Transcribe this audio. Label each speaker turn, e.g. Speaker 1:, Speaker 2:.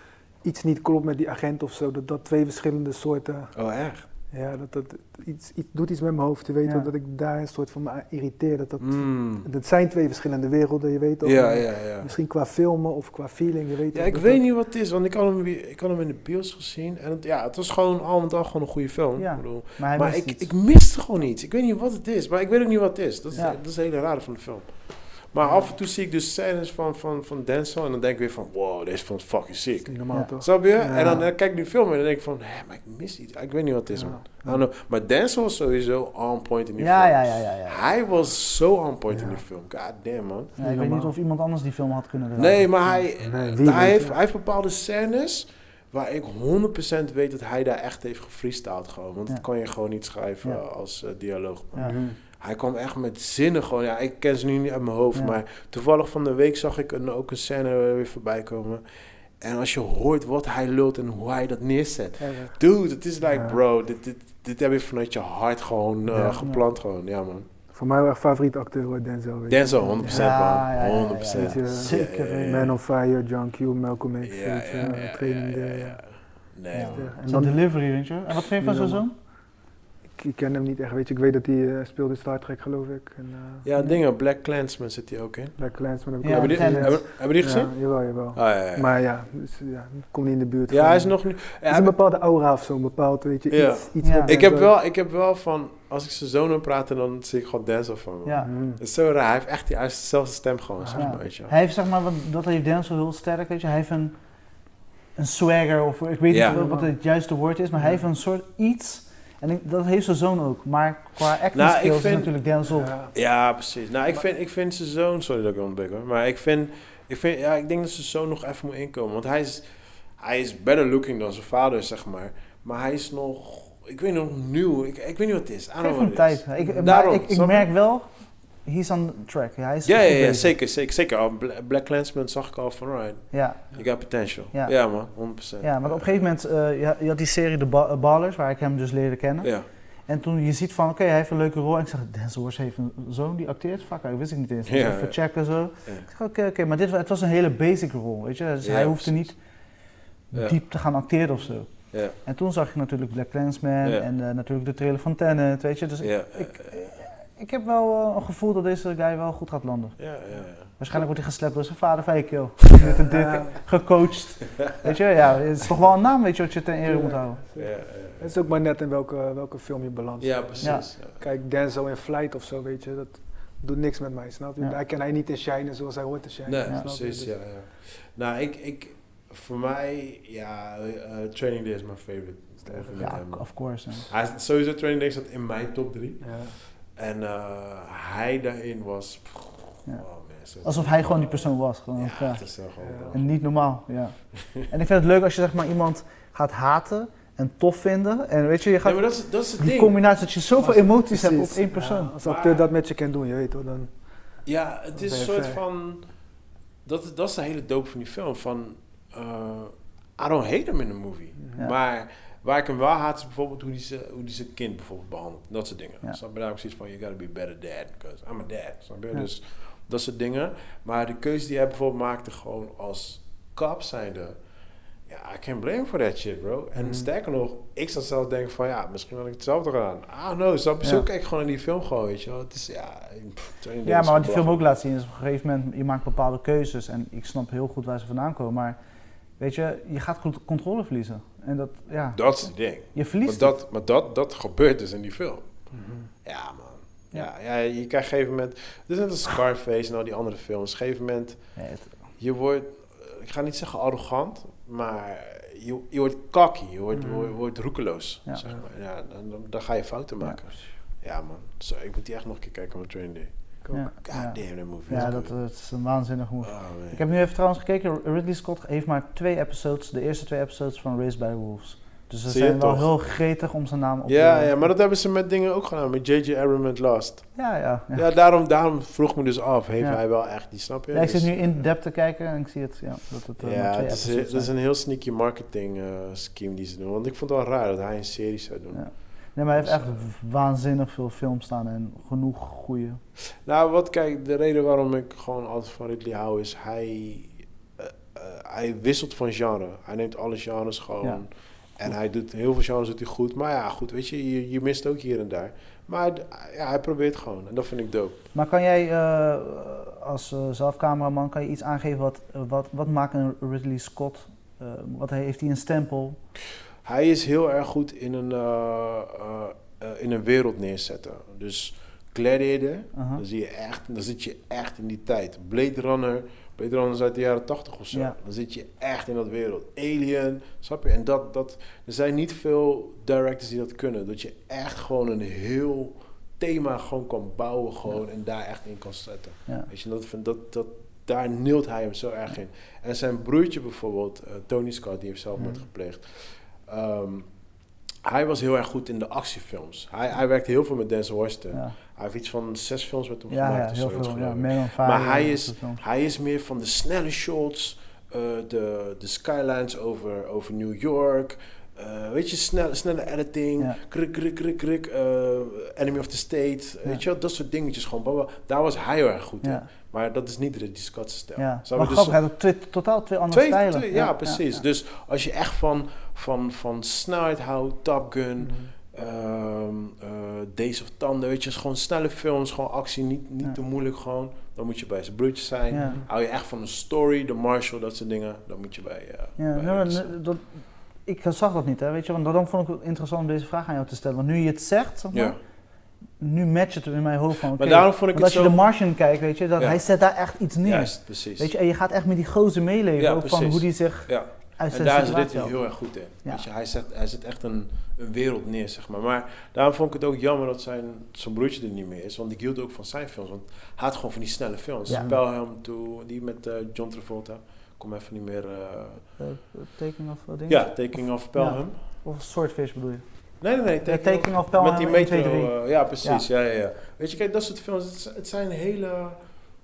Speaker 1: iets niet klopt met die agent of zo. Dat dat twee verschillende soorten,
Speaker 2: Oh, echt?
Speaker 1: Ja, dat, dat, iets, iets, doet iets met mijn hoofd. Je weet
Speaker 3: Ja.
Speaker 1: ook dat ik daar een soort van me aan irriteer. Dat, dat,
Speaker 2: Mm.
Speaker 1: dat zijn twee verschillende werelden, je weet ook.
Speaker 2: Ja, ja, ja.
Speaker 1: Misschien qua filmen of qua feeling, je weet
Speaker 2: Ja,
Speaker 1: ook
Speaker 2: ik
Speaker 1: dat
Speaker 2: weet
Speaker 1: dat-
Speaker 2: niet wat het is, want ik had hem, weer- ik had hem in de bios gezien. En het, ja, het was gewoon al met al gewoon een goede film.
Speaker 3: Ja.
Speaker 2: Ik bedoel,
Speaker 3: Maar hij
Speaker 2: maar
Speaker 3: mist
Speaker 2: ik,
Speaker 3: iets.
Speaker 2: ik miste gewoon iets. Ik weet niet wat het is, maar ik weet ook niet wat het is. Dat is,
Speaker 3: Ja.
Speaker 2: dat is het hele rare van de film. Maar af en toe zie ik dus scènes van, van, van Denzel en dan denk ik weer van, wow, deze film is fucking
Speaker 1: Dat is
Speaker 2: sick.
Speaker 1: niet normaal
Speaker 3: Ja.
Speaker 1: toch?
Speaker 2: Snap je?
Speaker 1: Ja.
Speaker 2: En dan eh, kijk ik nu film en dan denk ik van, hé, maar ik mis iets. Ik weet niet wat het is,
Speaker 1: Ja.
Speaker 2: man. I don't know. Maar Denzel was sowieso on point in die
Speaker 3: Ja,
Speaker 2: film.
Speaker 3: ja, ja, ja, ja.
Speaker 2: Hij was zo on point in
Speaker 1: Ja.
Speaker 2: die film. God damn, man.
Speaker 3: Ja, ik weet niet
Speaker 1: Normaal.
Speaker 3: of iemand anders die film had kunnen draaien.
Speaker 2: Nee, maar hij,
Speaker 1: Nee, wie
Speaker 2: hij,
Speaker 1: weet,
Speaker 2: heeft,
Speaker 1: ja.
Speaker 2: hij heeft bepaalde scènes waar ik 100% weet dat hij daar echt heeft gefreestyled gewoon. Want
Speaker 3: Ja.
Speaker 2: dat kan je gewoon niet schrijven
Speaker 3: Ja.
Speaker 2: eh, als eh, dialoog. man.
Speaker 3: Ja.
Speaker 1: Mhm.
Speaker 2: Hij kwam echt met zinnen gewoon. Ja, ik ken ze nu niet uit mijn hoofd,
Speaker 3: Ja.
Speaker 2: maar toevallig van de week zag ik een, ook een scène eh, weer voorbij komen. En als je hoort wat hij lult en hoe hij dat neerzet.
Speaker 1: Ja, ja.
Speaker 2: Dude, het is like
Speaker 1: Ja.
Speaker 2: bro, dit, dit, dit heb je vanuit je hart gewoon eh,
Speaker 1: Ja.
Speaker 2: geplant gewoon. Ja man.
Speaker 1: Voor mij wel echt favoriete acteur hoor, Denzel. weet je.
Speaker 2: Denzel, 100%
Speaker 3: Ja, ja, ja, ja,
Speaker 2: man. 100%.
Speaker 1: Weet je,
Speaker 3: Zeker,
Speaker 2: Ja, ja, ja.
Speaker 1: Man on Fire, John Q, Malcolm X,
Speaker 2: Ja,
Speaker 1: weet je,
Speaker 2: ja, ja,
Speaker 1: Training
Speaker 2: ja, ja,
Speaker 1: Day.
Speaker 2: ja. Nee,
Speaker 3: Ja.
Speaker 2: man.
Speaker 1: En
Speaker 3: Zijn
Speaker 1: dan,
Speaker 3: delivery, weet je. En wat vind je van zijn
Speaker 1: Ja, man.
Speaker 3: zoon?
Speaker 1: ik, ik ken hem niet echt, weet je. Ik weet dat hij eh, speelde in Star Trek, geloof ik. En, eh,
Speaker 2: Ja, dingen. Black Clansman zit hij ook in.
Speaker 1: Black Clansman heb ik
Speaker 3: Ja,
Speaker 1: ook
Speaker 2: hebben, die,
Speaker 1: gezien.
Speaker 3: Tenet.
Speaker 2: hebben, hebben die gezien? Ah,
Speaker 1: Ja, jawel, jawel.
Speaker 2: Ja. Oh, ja, ja.
Speaker 1: Maar ja, dus, ja, komt niet in de buurt.
Speaker 2: ja,
Speaker 1: van-
Speaker 2: hij is nog niet...
Speaker 1: Het is
Speaker 2: Ja,
Speaker 1: een bepaalde aura of zo, een bepaald, weet je,
Speaker 2: Ja.
Speaker 1: iets. iets
Speaker 3: Ja.
Speaker 1: wat
Speaker 2: ik,
Speaker 1: men
Speaker 2: heb
Speaker 1: zo-
Speaker 2: wel, ik heb wel van... Als ik zijn zoon hoor praten, dan zie ik gewoon Denzel van hem.
Speaker 3: Ja.
Speaker 1: Mhm.
Speaker 2: Het is zo raar. Hij heeft echt die, hij heeft dezelfde stem gewoon, zeg
Speaker 3: Ja.
Speaker 2: maar, weet je wel.
Speaker 3: Hij heeft zeg maar, wat, dat heeft Denzel heel sterk, weet je. Hij heeft een, een swagger, of ik weet
Speaker 2: Ja.
Speaker 3: niet wat het juiste woord is, maar hij heeft een soort iets. En ik- dat heeft zijn zoon ook. Maar qua acting
Speaker 2: Nou, ik
Speaker 3: skills
Speaker 2: vind-
Speaker 3: is natuurlijk Denzel...
Speaker 1: Ja.
Speaker 2: Ja, precies. Nou, ik vind, ik vind zijn zoon... Sorry dat ik ontbreek hoor. Maar ik vind... Ik, vind, ja, ik denk dat zijn zoon nog even moet inkomen. Want hij is, hij is better looking dan zijn vader, zeg maar. Maar hij is nog... Ik weet nog nieuw. Ik, ik weet niet wat het is. I don't know
Speaker 3: Geef
Speaker 2: what
Speaker 3: hem
Speaker 2: it
Speaker 3: tijd.
Speaker 2: is.
Speaker 3: Ik, maar
Speaker 2: Daarom,
Speaker 3: ik, ik
Speaker 2: snap je?
Speaker 3: merk wel, he's on track. Ja, hij is
Speaker 2: Ja,
Speaker 3: goed
Speaker 2: ja, ja
Speaker 3: bezig.
Speaker 2: zeker, zeker, zeker. Al Bla- Black Clansman zag ik al van, right,
Speaker 3: Ja,
Speaker 2: you got potential. Ja,
Speaker 3: Ja.
Speaker 2: man, 100%.
Speaker 3: ja, maar op een gegeven moment, eh, je had- je had die serie de ba eh, Ballers, waar ik hem dus leerde kennen.
Speaker 2: Ja,
Speaker 3: En toen je ziet van, oké, hij heeft een leuke rol. En ik zeg, Denzel Washington heeft een zoon die acteert? Fuck, dat wist ik niet eens.
Speaker 2: Ja,
Speaker 3: even
Speaker 2: ja.
Speaker 3: checken zo.
Speaker 2: Ja.
Speaker 3: Ik zeg, oké, oké, maar dit, wa- het was een hele basic rol, weet je. Dus
Speaker 2: Ja,
Speaker 3: hij hoefde
Speaker 2: precies.
Speaker 3: niet
Speaker 2: Ja.
Speaker 3: diep te gaan acteren of zo.
Speaker 2: ja,
Speaker 3: En toen zag je natuurlijk Black Clansman
Speaker 2: Ja.
Speaker 3: en eh, natuurlijk de trailer van Tenet, weet je. Dus
Speaker 2: ja, eh,
Speaker 3: ik, ik heb wel eh, een gevoel dat deze guy wel goed gaat landen.
Speaker 2: ja, ja, ja.
Speaker 3: Waarschijnlijk wordt hij geslept door zijn vader van, hey kill, je bent een dik, gecoacht. Weet je, ja, het is toch wel een naam, weet je, wat je ten ere moet houden.
Speaker 2: Ja, ja.
Speaker 1: Het is ook maar net in welke, welke film je balans
Speaker 2: Ja,
Speaker 1: hebt.
Speaker 2: precies. Ja.
Speaker 1: Kijk, Denzel in Flight of zo, weet je, dat doet niks met mij, snap je?
Speaker 3: Ja.
Speaker 1: Daar kan hij niet in shinen zoals hij hoort te shinen.
Speaker 2: Nee,
Speaker 1: snap je?
Speaker 2: precies,
Speaker 1: Dus-
Speaker 2: ja, ja. Nou, ik, ik, voor mij, ja, eh, Training Day is mijn favorite. Even met
Speaker 3: Ja,
Speaker 2: hem.
Speaker 3: of course. man.
Speaker 2: Hij is- sowieso Training Day zat in mijn top 3.
Speaker 1: Ja.
Speaker 2: En eh, hij daarin was... pff,
Speaker 3: Ja.
Speaker 2: oh, man, zo-
Speaker 3: Alsof hij gewoon die persoon was. Gewoon,
Speaker 2: Ja,
Speaker 3: ja.
Speaker 2: het is wel gewoon...
Speaker 1: Ja.
Speaker 2: bro.
Speaker 3: En niet normaal, ja. En ik vind het leuk als je zeg maar iemand gaat haten en tof vinden. En weet je, je
Speaker 2: Nee,
Speaker 3: gaat
Speaker 2: maar dat is, dat is het
Speaker 3: die
Speaker 2: ding.
Speaker 3: combinatie dat je zoveel
Speaker 1: Als-
Speaker 3: emoties hebt op
Speaker 1: precies.
Speaker 3: één
Speaker 1: Ja,
Speaker 3: persoon.
Speaker 1: als acteur dat met je kan doen, je weet hoor, dan...
Speaker 2: Ja, het is
Speaker 1: ben
Speaker 2: een
Speaker 1: je
Speaker 2: soort
Speaker 1: ver.
Speaker 2: van. Dat, is- dat is de hele doop van die film. Van. eh, I don't hate him in the movie.
Speaker 3: Ja.
Speaker 2: Maar waar ik hem wel haat is bijvoorbeeld hoe die, ze- hoe die zijn kind bijvoorbeeld behandelt. Dat soort dingen.
Speaker 3: Ja.
Speaker 2: Snap je? Daarom zoiets van: you gotta be a better dad. Because I'm a dad. Snap je?
Speaker 3: Ja.
Speaker 2: Dus dat soort dingen. Maar de keuze die hij bijvoorbeeld maakte, gewoon als kap zijnde. Ja, I can't blame for that shit, bro. En
Speaker 1: Mhm.
Speaker 2: sterker nog, ik zou zelf denken van... ja, misschien had ik hetzelfde gedaan. I don't know, snap je? Zo
Speaker 3: Ja.
Speaker 2: kijk ik gewoon naar die film gewoon, weet je wel. Het is, ja... pff, Training Day
Speaker 3: Ja,
Speaker 2: is
Speaker 3: maar wat die film
Speaker 2: belachelijk.
Speaker 3: ook laat zien is op een gegeven moment, je maakt bepaalde keuzes. En ik snap heel goed waar ze vandaan komen. Maar weet je, je gaat cont- controle verliezen. En dat, ja,
Speaker 2: Dat is het ding.
Speaker 3: je
Speaker 2: Maar,
Speaker 3: verliest het. Mhm.
Speaker 2: dat, maar dat, dat gebeurt dus in die film. Ja, man. Ja, ja, je krijgt op een gegeven moment... Het is net als Scarface en al die andere films. Op een gegeven moment,
Speaker 3: Nee, het-
Speaker 2: je wordt... eh, Ik ga niet zeggen arrogant, maar je, je wordt kakkie. Je wordt,
Speaker 1: Mhm.
Speaker 2: je wordt roekeloos,
Speaker 3: Ja.
Speaker 2: zeg maar. Ja, dan, dan, dan ga je fouten
Speaker 3: Ja.
Speaker 2: maken. Ja, man. Zo, ik moet die echt nog een keer kijken met Train Day.
Speaker 1: Ik ook.
Speaker 3: ja,
Speaker 2: God
Speaker 3: ja.
Speaker 2: damn, that movie
Speaker 3: Ja,
Speaker 2: is
Speaker 3: dat,
Speaker 2: good.
Speaker 3: dat is een waanzinnig movie.
Speaker 2: Oh, man.
Speaker 3: Ik heb nu even trouwens gekeken, Ridley Scott heeft maar twee episodes, de eerste twee episodes van Race by Wolves. Dus ze
Speaker 2: Zie je
Speaker 3: zijn wel
Speaker 2: toch?
Speaker 3: heel gretig om zijn naam op
Speaker 2: ja,
Speaker 3: te
Speaker 2: ja, maar dat hebben ze met dingen ook gedaan. Met J.J. Abrams met Lost.
Speaker 3: Ja, ja. ja.
Speaker 2: Ja, daarom, daarom vroeg me dus af. Heeft
Speaker 3: Ja.
Speaker 2: hij wel echt die, snap je?
Speaker 3: Ja, ik zit
Speaker 2: Dus-
Speaker 3: nu in depth te kijken en ik zie het, ja, dat het eh, maar
Speaker 2: Ja,
Speaker 3: twee
Speaker 2: het is,
Speaker 3: episodes
Speaker 2: dat is
Speaker 3: zijn.
Speaker 2: een heel sneaky marketing eh, scheme die ze doen. Want ik vond het wel raar dat hij een serie zou doen.
Speaker 3: Ja. Nee, maar hij heeft
Speaker 2: dus,
Speaker 3: echt w- waanzinnig veel films staan en genoeg goede.
Speaker 2: Nou, wat kijk, de reden waarom ik gewoon altijd van Ridley hou is hij, eh, eh, hij wisselt van genre. Hij neemt alle genres gewoon.
Speaker 3: Ja.
Speaker 2: En hij doet heel veel genres doet hij goed. Maar ja, goed, weet je, je, je mist ook hier en daar. Maar d- ja, hij probeert gewoon. En dat vind ik dope.
Speaker 3: Maar kan jij eh, als eh, zelfcameraman kan je iets aangeven wat, wat, wat maakt een Ridley Scott? Eh, wat he- heeft hij een stempel?
Speaker 2: Hij is heel erg goed in een, eh, eh, eh, in een wereld neerzetten. Dus Gladiator,
Speaker 3: Aha.
Speaker 2: dan, zie je echt, dan zit je echt in die tijd. Blade Runner, Blade Runner is uit de jaren 80 of zo.
Speaker 3: Ja.
Speaker 2: Dan zit je echt in dat wereld. Alien, snap je? En dat, dat, er zijn niet veel directors die dat kunnen. Dat je echt gewoon een heel thema gewoon kan bouwen gewoon, en daar echt in kan zetten.
Speaker 3: Ja.
Speaker 2: Weet je, dat, vind- dat, dat, daar neelt hij hem zo erg in. En zijn broertje bijvoorbeeld, eh, Tony Scott, die heeft zelfmoord
Speaker 3: Mhm.
Speaker 2: gepleegd. Ehm, hij was heel erg goed in de actiefilms. Hij, hij werkte heel veel met Denzel Washington.
Speaker 3: Ja,
Speaker 2: Hij heeft iets van zes films met hem
Speaker 3: ja,
Speaker 2: gemaakt.
Speaker 3: ja,
Speaker 2: of
Speaker 3: heel
Speaker 2: zoiets,
Speaker 3: veel.
Speaker 2: geloof
Speaker 3: Ja,
Speaker 2: ik.
Speaker 3: Man on Fire.
Speaker 2: Maar hij
Speaker 3: dat
Speaker 2: is-
Speaker 3: soort films.
Speaker 2: Hij is meer van de snelle shots, eh, de, de skylines over, over New York. eh, weet je, snelle, snelle editing,
Speaker 3: Ja.
Speaker 2: krik, krik, krik, krik, eh, enemy of the state,
Speaker 3: Ja.
Speaker 2: weet je wel, dat soort dingetjes gewoon. bla, bla. Daar was hij heel erg goed in.
Speaker 3: Ja,
Speaker 2: Maar dat is niet Ridley Scott's stijl.
Speaker 3: ja.
Speaker 2: Snap je?
Speaker 3: Maar
Speaker 2: Dus
Speaker 3: grappig, hij had twee, totaal twee andere
Speaker 2: twee-
Speaker 3: stijlen.
Speaker 2: twee- ja, precies. Dus als je echt van, van, van snelheid houdt, Top Gun,
Speaker 1: Mm.
Speaker 2: ehm, eh, Days of Thunder, weet je, is gewoon snelle films, gewoon actie, niet, niet
Speaker 3: Ja.
Speaker 2: te moeilijk gewoon. Dan moet je bij zijn broertjes zijn.
Speaker 3: Ja.
Speaker 2: Hou je echt van een story, de Marshall, dat soort dingen, dan moet je bij... eh,
Speaker 3: Ja,
Speaker 2: bij
Speaker 3: nou,
Speaker 2: Ridley
Speaker 3: nou,
Speaker 2: Scott.
Speaker 3: dat, ik zag dat niet, hè, weet je. Want daarom vond ik het interessant om deze vraag aan jou te stellen. Want nu je het zegt, zeg maar,
Speaker 2: ja.
Speaker 3: nu matcht het in mijn hoofd van, oké,
Speaker 2: Maar daarom vond ik
Speaker 3: want
Speaker 2: het
Speaker 3: als je
Speaker 2: zo...
Speaker 3: de Martian kijkt, weet je, dat
Speaker 2: Ja.
Speaker 3: hij zet daar echt iets neer.
Speaker 2: Juist, precies.
Speaker 3: Weet je, en je gaat echt met die gozer meeleven,
Speaker 2: Ja,
Speaker 3: ook van
Speaker 2: precies.
Speaker 3: hoe die zich
Speaker 2: ja.
Speaker 3: uit
Speaker 2: En
Speaker 3: zijn
Speaker 2: daar is
Speaker 3: situatie
Speaker 2: Ridley
Speaker 3: haalt.
Speaker 2: heel erg goed in.
Speaker 3: Ja.
Speaker 2: Weet je, hij, zet, hij zet echt een, een wereld neer, zeg maar. Maar daarom vond ik het ook jammer dat zijn, zijn broertje er niet meer is. Want ik hield ook van zijn films. Want hij had gewoon van die snelle films.
Speaker 3: Ja.
Speaker 2: Pelham toe, die met eh, John Travolta. Ik kom even niet meer... eh,
Speaker 3: Eh, Taking of eh, ding?
Speaker 2: ja, Taking of Pelham.
Speaker 3: Of Swordfish bedoel je?
Speaker 2: Nee, nee, nee. Taking,
Speaker 3: Ja, Taking of Pelham
Speaker 2: Met die
Speaker 3: 1,
Speaker 2: metro.
Speaker 3: 2, 3.
Speaker 2: eh, ja, precies. Ja. Ja, ja, Weet je, kijk, dat soort films. Het, z- het zijn hele